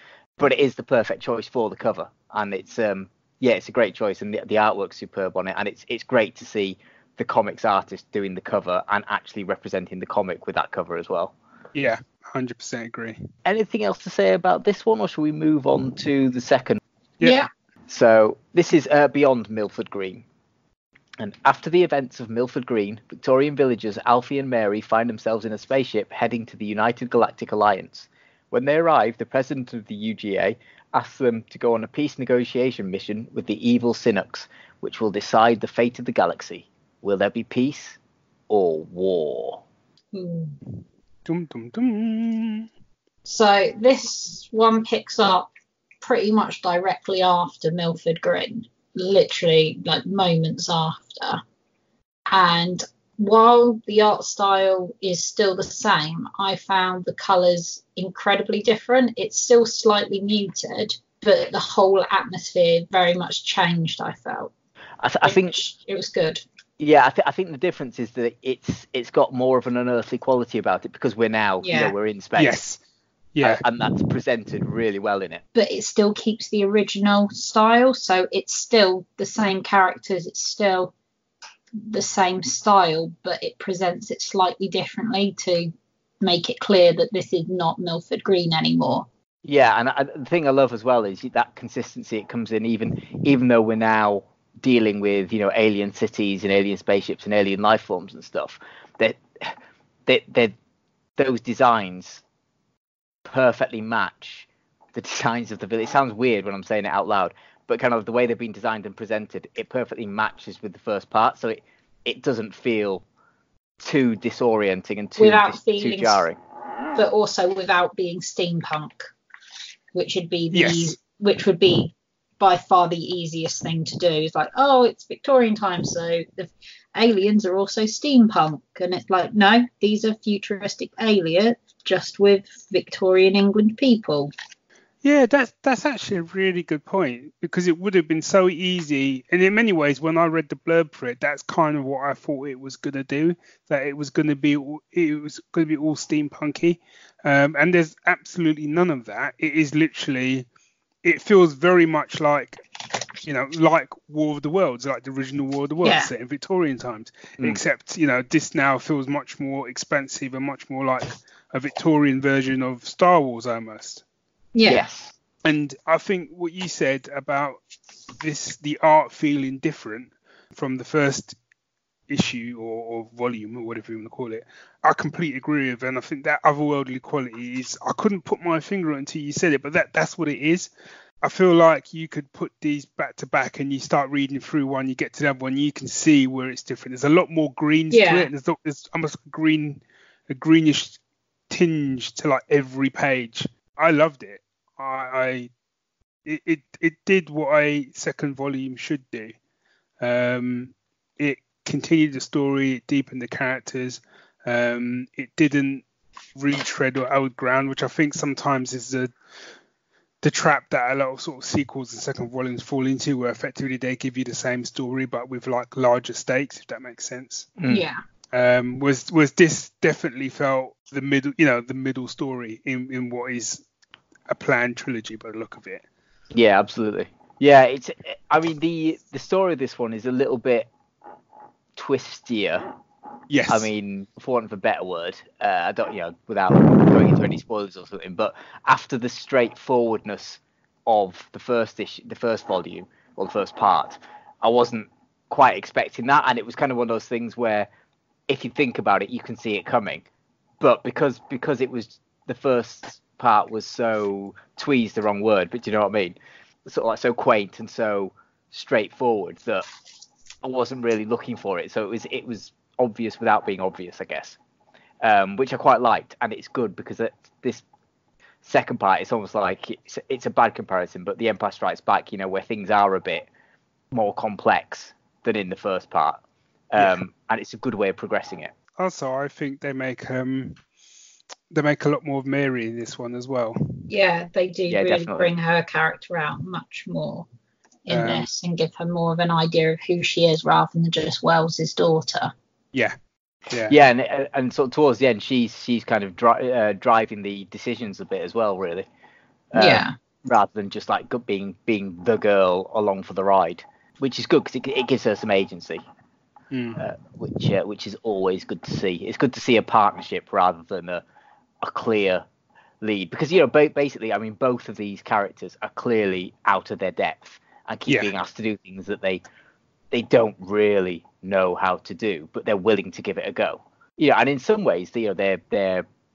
But it is the perfect choice for the cover, and it's um yeah, it's a great choice, and the, the artwork's superb on it, and it's it's great to see the comics artist doing the cover and actually representing the comic with that cover as well. Yeah, 100% agree. Anything else to say about this one, or shall we move on to the second? Yeah. yeah. So this is uh, Beyond Milford Green. And after the events of Milford Green, Victorian villagers Alfie and Mary find themselves in a spaceship heading to the United Galactic Alliance. When they arrive, the president of the UGA asks them to go on a peace negotiation mission with the evil Synox, which will decide the fate of the galaxy. Will there be peace or war? Hmm. Dum, dum, dum. So this one picks up pretty much directly after Milford Green, literally like moments after. And while the art style is still the same, I found the colours incredibly different. It's still slightly muted, but the whole atmosphere very much changed. I felt. I, th- I think it was good. Yeah, I, th- I think the difference is that it's it's got more of an unearthly quality about it because we're now yeah. you know we're in space. Yes. Yeah. and that's presented really well in it. but it still keeps the original style. So it's still the same characters, it's still the same style, but it presents it slightly differently to make it clear that this is not Milford Green anymore. Yeah, and I, the thing I love as well is that consistency. It comes in even even though we're now dealing with you know alien cities and alien spaceships and alien life forms and stuff. That that that those designs perfectly match the designs of the village. It sounds weird when I'm saying it out loud, but kind of the way they've been designed and presented, it perfectly matches with the first part. So it it doesn't feel too disorienting and too Without dis- too jarring. But also without being steampunk, which would be the Yes. which would be by far the easiest thing to do. It's like, oh, it's Victorian times, so the aliens are also steampunk, and it's like, no, these are futuristic aliens, just with Victorian England people. Yeah, that's that's actually a really good point because it would have been so easy, and in many ways, when I read the blurb for it, that's kind of what I thought it was gonna do. That it was gonna be all- it was gonna be all steampunky, um, and there's absolutely none of that. It is literally, it feels very much like, you know, like War of the Worlds, like the original War of the Worlds Yeah. set in Victorian times, Mm. except you know this now feels much more expensive and much more like a Victorian version of Star Wars almost. Yeah. Yes. And I think what you said about this, the art feeling different from the first issue or, or volume or whatever you want to call it, I completely agree with. And I think that otherworldly quality is, I couldn't put my finger on until you said it, but that that's what it is. I feel like you could put these back to back and you start reading through one, you get to the other one, you can see where it's different. There's a lot more greens Yeah. to it. There's, not- there's almost a green, a greenish tinge to like every page. I loved it. I, I it, it it did what a second volume should do. Um, it continued the story, it deepened the characters. Um, it didn't retread or old ground, which I think sometimes is the the trap that a lot of sort of sequels and second volumes fall into, where effectively they give you the same story but with like larger stakes, if that makes sense. Mm. Yeah. Um, was was this definitely felt the middle, you know, the middle story in in what is a planned trilogy by the look of it. Yeah, absolutely. Yeah, it's. I mean, the the story of this one is a little bit twistier. Yes. I mean, for want of a better word, uh, I don't, you know, without going into any spoilers or something. But after the straightforwardness of the first issue, the first volume or the first part, I wasn't quite expecting that, and it was kind of one of those things where, if you think about it, you can see it coming. But because because it was the first part was so tweezed the wrong word, but do you know what I mean? Sort of like so quaint and so straightforward that I wasn't really looking for it. So it was it was obvious without being obvious, I guess, um, which I quite liked, and it's good because it, this second part it's almost like it's, it's a bad comparison, but The Empire Strikes Back, you know, where things are a bit more complex than in the first part, um, and it's a good way of progressing it. also, I think they make um they make a lot more of Mary in this one as well. Yeah, they do Yeah, really definitely. bring her character out much more in Um, this and give her more of an idea of who she is rather than just Wells's daughter. Yeah. Yeah. Yeah, and and sort of towards the end, she's she's kind of dri- uh, driving the decisions a bit as well, really. Um, yeah. rather than just like being being the girl along for the ride, which is good because it, it gives her some agency, Mm. uh, which uh, which is always good to see. It's good to see a partnership rather than a a clear lead because you know ba- basically, I mean, both of these characters are clearly out of their depth and keep Yeah. being asked to do things that they they don't really know how to do, but they're willing to give it a go. Yeah, and in some ways, you know, they're they're